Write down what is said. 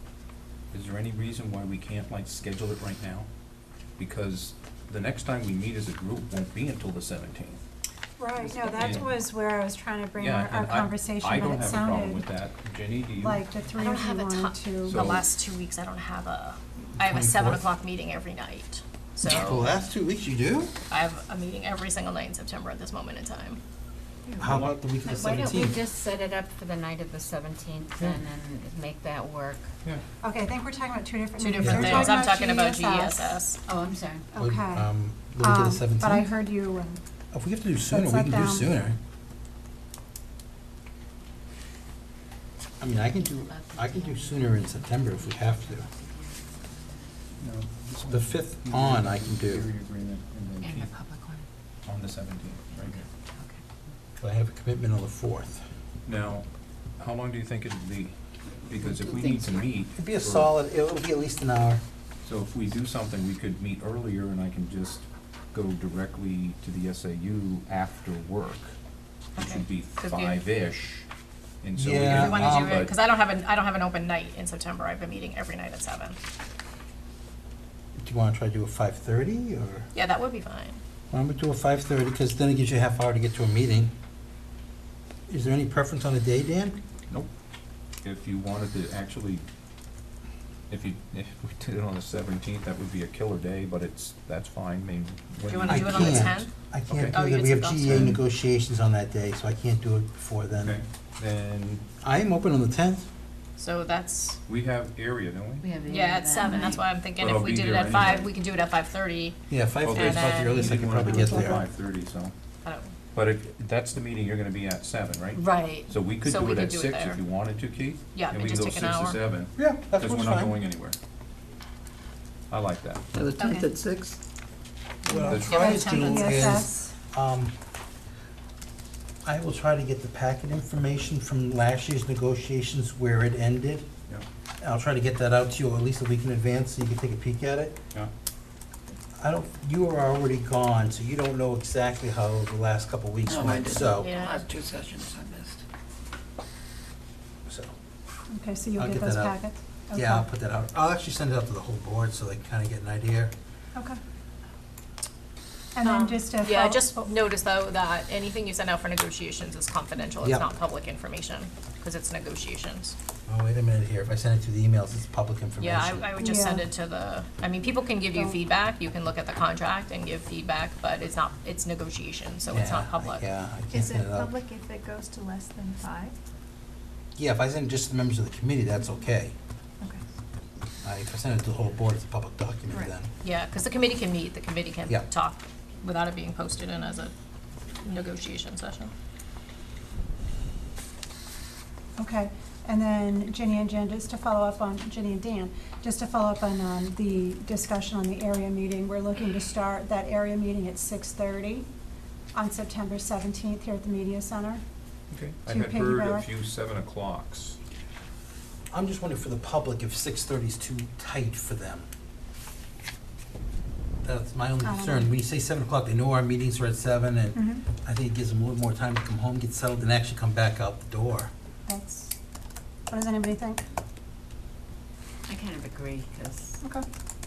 Is there any reason why we can't like schedule it right now? Because the next time we meet as a group won't be until the seventeenth. Right, no, that Yeah. was where I was trying to bring Yeah, our, our and I- conversation, but it I don't have a problem with sounded that. Jenny, do you? like the three I don't of you have a wanted ti- to. So- The last two weeks, I don't have a, I have a seven 24th? o'clock meeting every night. The So last two weeks you do? I have a meeting every single night in September at this moment in time. How about the week of the Why don't we seventeenth? just set it up for the night of the seventeenth and then make that work? Yeah. Okay, I think we're talking about two different. Two meetings. different We're things. I'm talking about E GESS. Oh, I'm sorry. Okay. Um, the week of the Um, seventeenth? but I heard you and, If we have to do sooner, we let can do them- sooner. I mean, I can do, I can do sooner in September if we have to. The fifth on I can do. And the public one, On the seventeenth, right here. okay. But I have a commitment on the fourth. Now, how long do you think it'll be? Because if we need to meet. It'd be a for- solid, it'll be at least an hour. So if we do something, we could meet earlier and I can just go directly to the SAU after work. It Okay. should be Could be- five-ish. And so we Yeah, If can you wanna do it, um, because I don't have an, I don't have an open night in September. I've been meeting every night at seven. Do you wanna try to do a five-thirty, or? Yeah, that would be fine. Why don't we do a five-thirty, because then it gives you a half hour to get to a meeting. Is there any preference on a day, Dan? Nope. If you wanted to actually, if you, if we did it on the seventeenth, that would be a killer day, but it's, that's fine, I mean. when Do you wanna I do it on the can't. tenth? I Okay. can't Oh, do you did that, we have some GEA outside. negotiations on that day, so I can't do it before Okay, then. then I am open on the tenth. So that's, we have area, don't We we? have the. yeah, at seven. That's why I'm thinking But if I'll we be did it there at five, anyway. we can do it at five thirty. Yeah, five-thirty Okay. is about the earliest I You could didn't probably wanna get do it till there. Five-thirty, so, I don't, but if, that's the meeting you're gonna be at seven, right? right. So we could So do we it could at do it six there. if you wanted to, Keith? Yeah, and we we can just go take six an to hour. seven, Yeah, that's because we're what's not going fine. anywhere. I like that. Yeah, the tenth Okay. at six. What I'll The- try Yeah, to do is, ESS, um, I will try to get the packet information from last year's negotiations where it ended. Yeah, I'll try to get that out to you at least a week in advance, so you can take a peek at it. yeah. I don't, you are already gone, so you don't know exactly how the last couple of weeks No, Oh, I went, didn't. so, Yeah. Last two sessions I missed. so, okay, so you'll I'll get get those that out. packets? yeah, I'll Okay. put that out. I'll actually send it out to the whole board so they can kinda get an idea. Okay. And then Um, just a. Yeah, follow- just oh, notice though that anything you send out for negotiations is confidential, Yeah. it's not public information, because it's negotiations. Oh, wait a minute here, if I send it to the emails, it's public information. Yeah, I, I would just send Yeah. it to the, I mean, people can give you Don't- feedback, you can look at the contract and give feedback, but it's not, it's negotiation, so it's Yeah, not public. Yeah, I can't Is send it it out. public if it goes to less than five? Yeah, if I send it just to the members of the committee, that's okay. Okay. Uh, If I send it to the whole board, it's a public document Right. then. Yeah, because the committee can meet, the committee can Yeah. talk without it being posted in as a negotiation session. Okay, and then Ginny and Jen, just to follow up on, Ginny and Dan, just to follow up on, um, the discussion on the area meeting, we're looking to start that area meeting at six thirty on September seventeenth here at the media center. Okay. I To had heard a piggyback. few seven o'clocks. I'm just wondering for the public if six thirty is too tight for them. That's my only Um, I don't concern. know. When you say seven o'clock, they know our meetings are at seven and Mm-hmm. I think it gives them a little more time to come home, get settled, and actually come back out the door. That's, what does anybody think? I kind of agree, because Okay,